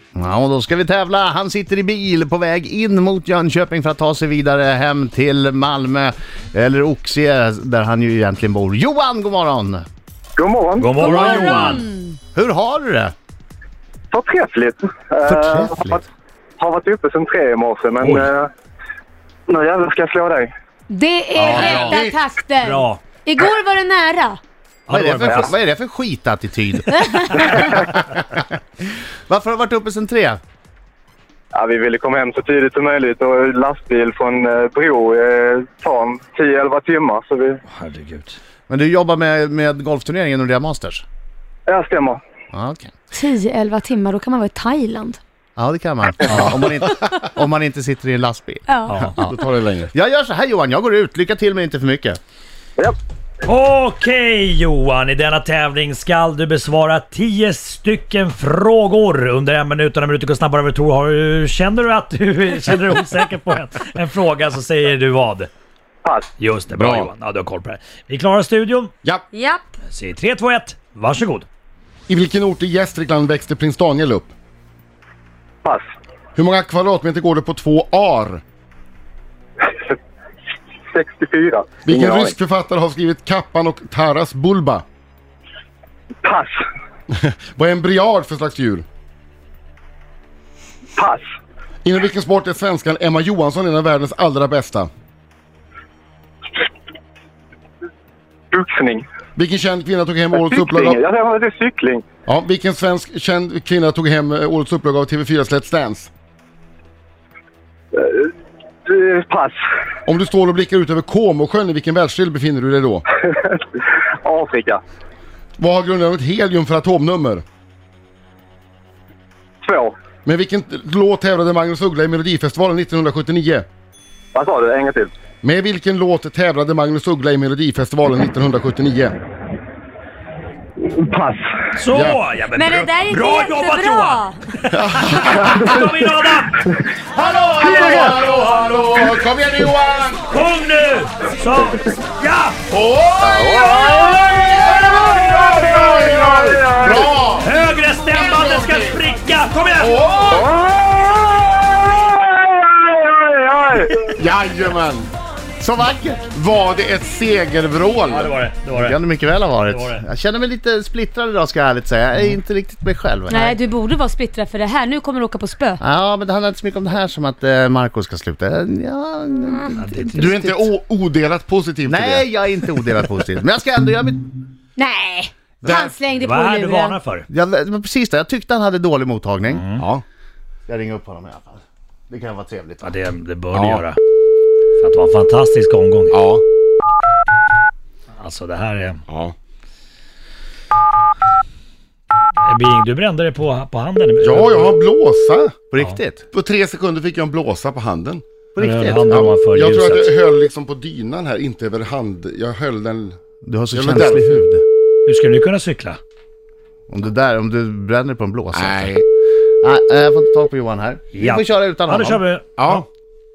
Ja, och då ska vi tävla. Han sitter i bil på väg in mot Jönköping för att ta sig vidare hem till Malmö, eller Oxie, där han ju egentligen bor. Johan, god morgon! God morgon. God morgon, Johan! Hur har du det? Förträffligt. Eh, har, varit, Förträffligt. har varit uppe sedan tre i morse, men Oj. eh, nu jävlar ska jag slå dig. Det är Ja, bra. rätta takter. Bra. Igår var det nära. Ja, Vad är det det för, var bra. vad är det för skitattityd? Varför har du varit uppe sen tre? Ja, vi ville komma hem så tidigt som möjligt och lastbil från eh, Bro eh, tar en 10-11 timmar. Så vi... Herregud. Men du jobbar med, med golfturneringen och det är Masters? Ja, stämmer. Ja, okej. 10-11 timmar, då kan man vara i Thailand. Ja, det kan man. Om, man inte, om man inte sitter i en lastbil. Ja. Ja, då tar det längre. Jag gör så här Johan, jag går ut. Lycka till men inte för mycket. Ja. Okej Johan, i denna tävling skall du besvara 10 stycken frågor under en minut. Och när minuten går snabbare än vad du tror. Har du, känner du att du känner dig osäker på en, en fråga så säger du vad? Pass. Just det, bra, Bra. Johan. Ja, du har koll på det. Vi klarar studion. Japp. Säg 3, 2, 1. Varsågod. I vilken ort i Gästrikland växte prins Daniel upp? Pass. Hur många kvadratmeter går det på två ar? 64. Vilken Ingen rysk författare har skrivit Kappan och Taras Bulba? aning. Pass. Vad är en briard för slags djur? Pass. Inom vilken sport är svenskan Emma Johansson en av världens allra bästa? Boxning. Vilken känd kvinna tog hem årets Cykling. upplaga av... Ja, det var det cykling. Ja, vilken svensk känd kvinna tog hem eh, årets upplaga av TV4s Let's Dance? Eh, Pass. Om du står och blickar ut över Comosjön, i vilken världsdel befinner du dig då? Afrika. Vad har grundämnet helium för atomnummer? Två. Med vilken t- låt tävlade Magnus Uggla i Melodifestivalen 1979? Vad sa du? En gång till. Med vilken låt tävlade Magnus Uggla i Melodifestivalen 1979? Pass. Så! Ja. Ja, Men bra- det där gick bra jobbat Johan! jättebra! Då har vi Adam! Hallå, hallå, hallå, hallå! Kom igen Johan! Sjung nu! Så! Ja! Oj, oj, oj, oj, oj! Bra! Högre stämbanden ska spricka! Kom igen! Oj! Oj, oj, oj, oj. Jajamän! Så vackert! Var det ett segervrål? Ja, det var det. det, var Det det. kan det mycket väl ha varit. Det Mm. var det. Jag känner mig lite splittrad idag ska jag ärligt säga. Jag är inte riktigt mig själv. Nej, du borde vara splittrad för det här. Nu kommer du åka på spö. Ja, men det handlar inte så mycket om det här som att eh, Marco ska sluta. Ja, inte- inte Du är inte riktigt. o- odelat positiv till det? Nej, jag är inte odelat positiv. Men jag ska ändå göra mitt... Nej! Där. Han slängde på Vad är det du varnar luren. för? Jag, det var precis det, jag tyckte han hade dålig mottagning. Mm. Ja. Jag ringer upp honom i alla fall. Det kan vara trevligt. Va? Ja, det, det bör du göra. För att det var en fantastisk omgång. Ja. Alltså det här är... Ja. Eh, Bing, du brände dig på, på handen. Ja, jag har en blåsa. På riktigt? På tre sekunder fick jag en blåsa på handen. På Med riktigt? handen Ja. ovanför Jag tror ljuset. att jag höll liksom på dynan här, inte över hand. Jag höll den... Du har så Jag var känslig där. hud. Hur skulle du kunna cykla? Om du, där, om du bränner på en blåsa. Nej. Nej, eh, jag får inte tag på Johan här. Vi Ja. får köra utan Ja, honom. då kör vi. Ja,